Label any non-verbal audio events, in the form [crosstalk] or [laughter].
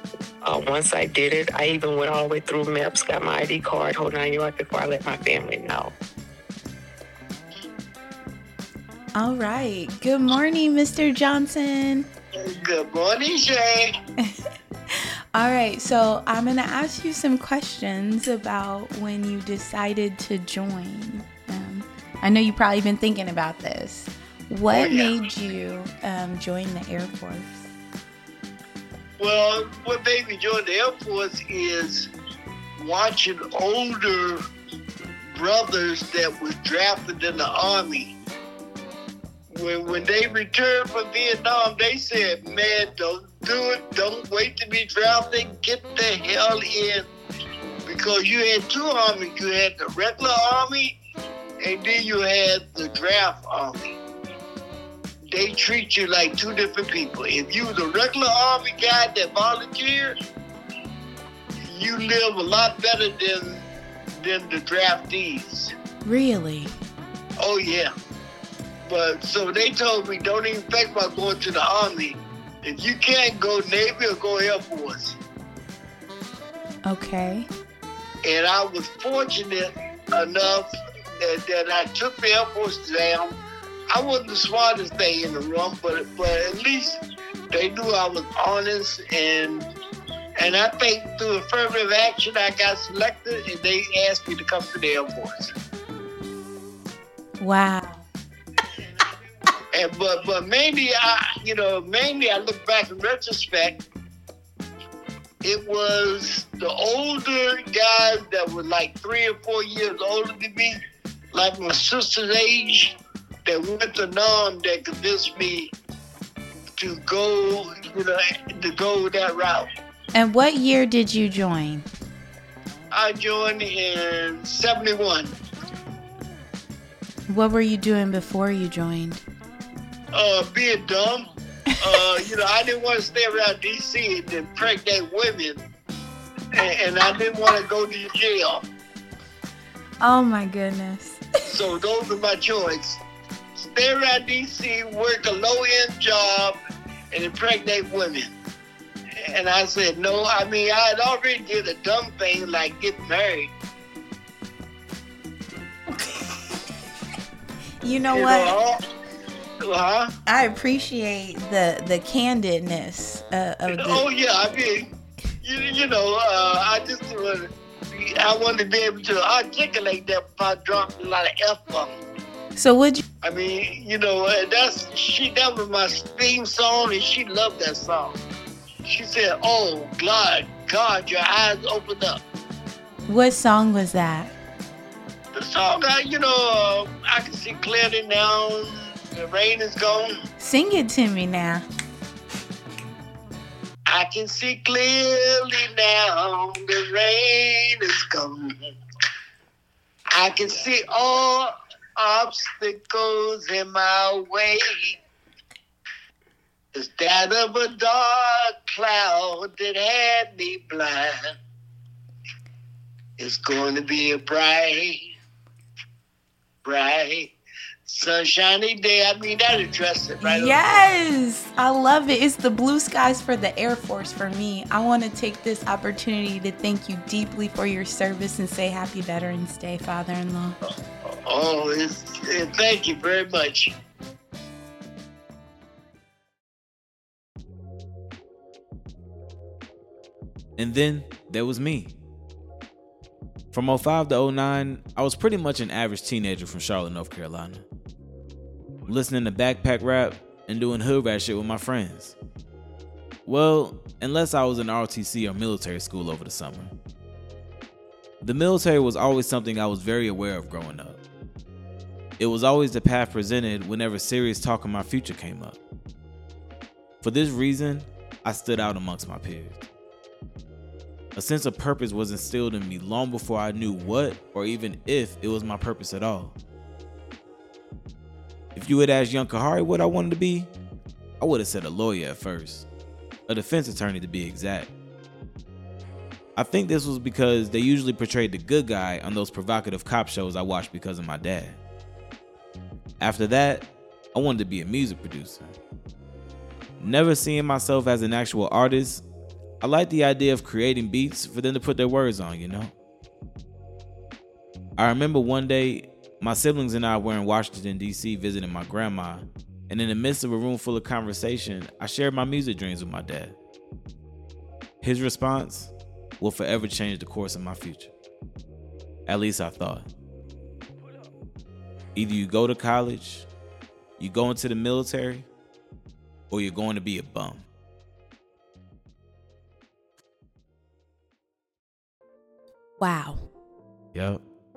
uh, once I did it, I even went all the way through MEPS, got my ID card, whole nine yards before I let my family know. All right. Good morning, Mr. Johnson. Good morning, Shay. [laughs] All right, so I'm going to ask you some questions about when you decided to join. Um, I know you've probably been thinking about this. What Oh, yeah. made you um, join the Air Force? Well, what made me join the Air Force is watching older brothers that was drafted in the Army. When, when they returned from Vietnam, they said, man, don't do it. Don't wait to be drafted. Get the hell in. Because you had two armies. You had the regular army, and then you had the draft army. They treat you like two different people. If you was a regular army guy that volunteered, you live a lot better than than the draftees. Really? Oh yeah. But so they told me don't even think about going to the army if you can't go Navy or go Air Force. Okay. And I was fortunate enough that, that I took the Air Force exam. I wasn't the smartest thing in the room, but but at least they knew I was honest and and I think through affirmative action I got selected and they asked me to come to the Air Force. Wow. And but but mainly I you know mainly I look back in retrospect. It was the older guys that were like three or four years older than me, like my sister's age, that went to 'Nam that convinced me to go, you know, to go that route. And what year did you join? I joined in '71. What were you doing before you joined? Uh, being dumb. Uh, you know, I didn't want to stay around D.C. and impregnate women, and, and I didn't want to go to jail. Oh my goodness. So those are my choice. Stay around D.C., work a low-end job, and impregnate women. And I said, no, I mean, I had already did a dumb thing like get married. [laughs] You know You what? know, huh? I appreciate the the candidness uh, of the. Oh yeah, I mean, you, you know, uh, I just uh, I wanted to be able to articulate that without dropping a lot of f bombs. So would you? I mean, you know, that's she. That was my theme song, and she loved that song. She said, "Oh God, God, your eyes opened up." What song was that? The song, I, you know, uh, I can see clearly now. The rain is gone. Sing it to me now. I can see clearly now. The rain is gone. I can see all obstacles in my way. It's that of a dark cloud that had me blind. It's going to be a bright, bright, sunshiny day. I mean, that addressed it right. Yes, I love it. It's the blue skies for the Air Force for me. I want to take this opportunity to thank you deeply for your service and say Happy Veterans Day, Father-in-law. Oh, it's, eh, thank you very much. And then there was me. From 05 to 09, I was pretty much an average teenager from Charlotte, North Carolina. Listening to backpack rap and doing hood rat shit with my friends. Well, unless I was in ROTC or military school over the summer. The military was always something I was very aware of growing up. It was always the path presented whenever serious talk of my future came up. For this reason, I stood out amongst my peers. A sense of purpose was instilled in me long before I knew what or even if it was my purpose at all. If you had asked young Khari what I wanted to be, I would have said a lawyer at first, a defense attorney to be exact. I think this was because they usually portrayed the good guy on those provocative cop shows I watched because of my dad. After that, I wanted to be a music producer. Never seeing myself as an actual artist, I like the idea of creating beats for them to put their words on, you know? I remember one day, my siblings and I were in Washington, D.C., visiting my grandma, and in the midst of a room full of conversation, I shared my music dreams with my dad. His response will forever change the course of my future. At least I thought. Either you go to college, you go into the military, or you're going to be a bum. Wow. Yep.